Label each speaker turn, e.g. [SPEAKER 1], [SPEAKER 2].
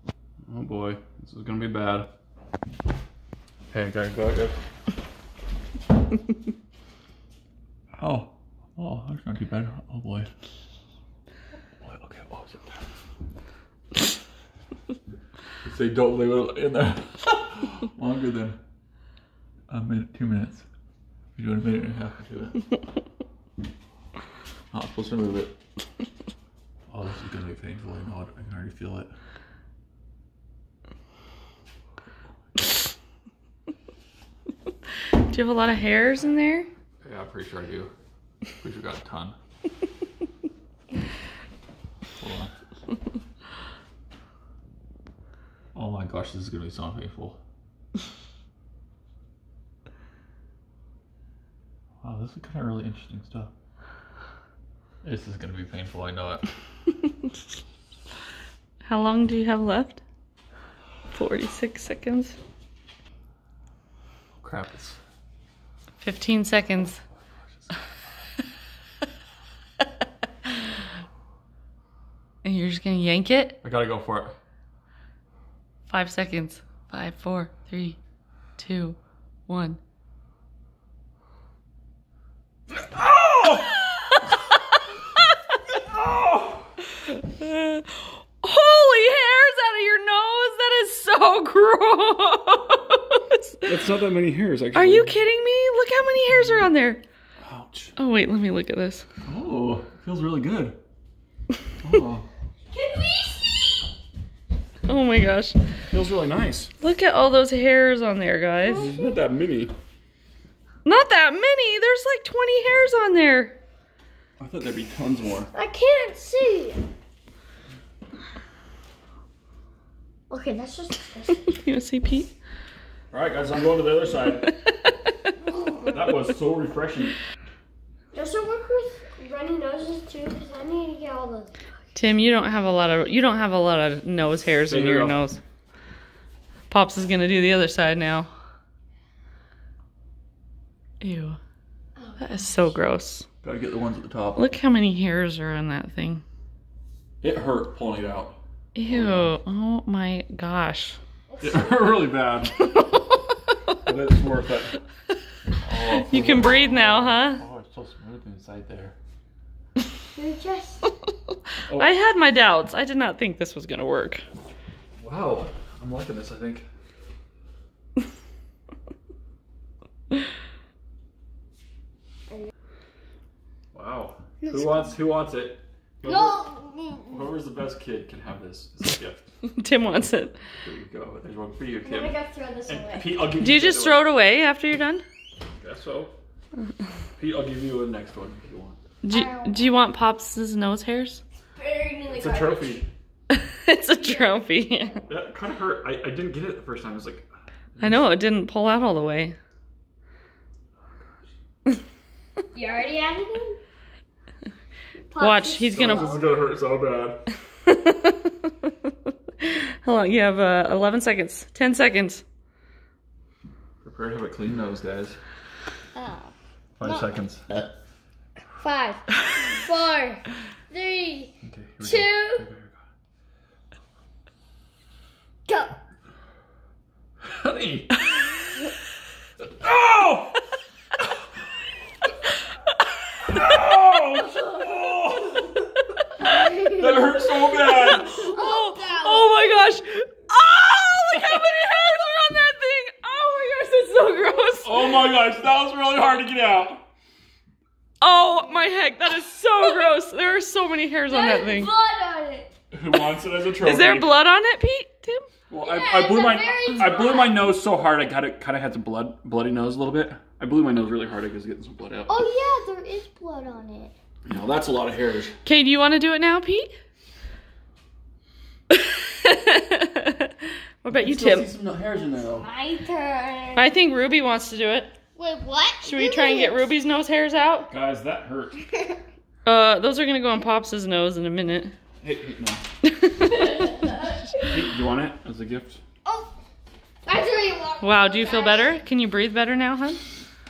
[SPEAKER 1] Oh boy, this is gonna be bad. Hey, gotta go. oh, oh, that's not too bad. Oh boy. Oh, boy, okay. Oh, sit down. Say don't leave it in there longer than a minute, two minutes. You're doing a minute and a half to it. Oh, I'm supposed to move it. Oh, this is gonna be painful. I know it. I can already feel it.
[SPEAKER 2] Do you have a lot of hairs in there?
[SPEAKER 1] Yeah, I'm pretty sure I do. Pretty sure I got a ton. Hold on. Oh my gosh, this is gonna be so painful. Wow, this is kind of really interesting stuff. This is gonna be painful, I know it.
[SPEAKER 2] How long do you have left? 46 seconds.
[SPEAKER 1] Oh, crap, it's
[SPEAKER 2] 15 seconds. and you're just gonna yank it?
[SPEAKER 1] I gotta go for it.
[SPEAKER 2] Five seconds. Five, four, three, two, one. Holy hairs out of your nose! That is so oh, gross!
[SPEAKER 1] That's not that many hairs, actually.
[SPEAKER 2] Are you kidding me? Look how many hairs are on there.
[SPEAKER 1] Ouch.
[SPEAKER 2] Oh wait, let me look at this.
[SPEAKER 1] Oh, feels really good. Oh,
[SPEAKER 3] Can we see?
[SPEAKER 2] Oh my gosh.
[SPEAKER 1] feels really nice.
[SPEAKER 2] Look at all those hairs on there, guys.
[SPEAKER 1] It's not that many.
[SPEAKER 2] Not that many. There's like 20 hairs on there.
[SPEAKER 1] I thought there'd be tons more.
[SPEAKER 3] I can't see. Okay, that's just.
[SPEAKER 2] you wanna see Pete?
[SPEAKER 1] All right, guys, I'm going to the other side. that was so refreshing.
[SPEAKER 3] Does it work with runny noses too? Because I need to get all those.
[SPEAKER 2] Tim, you don't have a lot of you don't have a lot of nose hairs
[SPEAKER 1] There
[SPEAKER 2] in
[SPEAKER 1] you
[SPEAKER 2] your
[SPEAKER 1] go.
[SPEAKER 2] nose. Pops is gonna do the other side now. Ew. Oh, that is so gross.
[SPEAKER 1] Gotta get the ones at the top.
[SPEAKER 2] Look how many hairs are on that thing.
[SPEAKER 1] It hurt pulling it out.
[SPEAKER 2] Ew. Oh my gosh.
[SPEAKER 1] It hurt really bad, but it's worth it. Oh,
[SPEAKER 2] You can breathe now, huh?
[SPEAKER 1] Oh, it's so smooth inside there.
[SPEAKER 3] You're just.
[SPEAKER 2] I had my doubts. I did not think this was gonna work.
[SPEAKER 1] Wow, I'm liking this. I think. wow. Who wants? Who wants it? Whoever-
[SPEAKER 3] No!
[SPEAKER 1] Whoever's the best kid can have this as a gift.
[SPEAKER 2] Tim wants it.
[SPEAKER 1] There you go. There's one for you,
[SPEAKER 3] I'm gonna go throw this
[SPEAKER 1] And
[SPEAKER 3] away.
[SPEAKER 1] Pete, I'll give
[SPEAKER 2] Do you
[SPEAKER 1] the
[SPEAKER 2] just
[SPEAKER 1] other
[SPEAKER 2] throw it away after you're done?
[SPEAKER 1] one. Guess so. Pete, I'll give you the next one if you want.
[SPEAKER 2] Do you, do you want Pops' nose hairs?
[SPEAKER 1] It's a trophy.
[SPEAKER 2] it's a trophy.
[SPEAKER 1] That kind of hurt. I, I didn't get it the first time. I was like,
[SPEAKER 2] I know it didn't pull out all the way.
[SPEAKER 3] You already added them?
[SPEAKER 2] Watch, he's
[SPEAKER 1] this
[SPEAKER 2] gonna.
[SPEAKER 1] This is gonna hurt so bad.
[SPEAKER 2] Hold on, you have uh, 11 seconds. 10 seconds.
[SPEAKER 1] Prepare to have a clean nose, guys.
[SPEAKER 3] Oh.
[SPEAKER 1] Five
[SPEAKER 3] No.
[SPEAKER 1] seconds.
[SPEAKER 3] Five, four, three,
[SPEAKER 1] Okay,
[SPEAKER 3] Two.
[SPEAKER 1] go. Here we go, here we
[SPEAKER 3] go.
[SPEAKER 1] go. Honey! oh! oh! That hurt so bad!
[SPEAKER 3] Oh, that
[SPEAKER 2] Oh my gosh! Oh, look how many hairs are on that thing! Oh my gosh, that's so gross!
[SPEAKER 1] Oh my gosh, that was really hard to get out.
[SPEAKER 2] Oh my heck, that is so gross! There are so many hairs on that thing.
[SPEAKER 3] blood on it.
[SPEAKER 1] Who wants it as a trophy?
[SPEAKER 2] Is there blood on it, Pete? Tim?
[SPEAKER 1] Well,
[SPEAKER 3] Yeah,
[SPEAKER 1] I, I blew my I blew my nose so hard I got it kind of had some blood bloody nose a little bit. I blew my nose really hard. I was getting some blood out.
[SPEAKER 3] Oh yeah, there is blood on it.
[SPEAKER 1] No, that's a lot of hairs.
[SPEAKER 2] Okay, do you want to do it now, Pete? what about you, Tim?
[SPEAKER 1] some hairs in there though.
[SPEAKER 3] My turn.
[SPEAKER 2] I think Ruby wants to do it.
[SPEAKER 3] Wait, what?
[SPEAKER 2] Should we try and get Ruby's nose hairs out?
[SPEAKER 1] Guys, that hurt.
[SPEAKER 2] Uh, those are gonna go on Pops' nose in a minute.
[SPEAKER 1] Hey, hey, no. Hey, you want it as a gift?
[SPEAKER 3] oh, I really want.
[SPEAKER 2] Wow, do you feel better? Can you breathe better now, hun?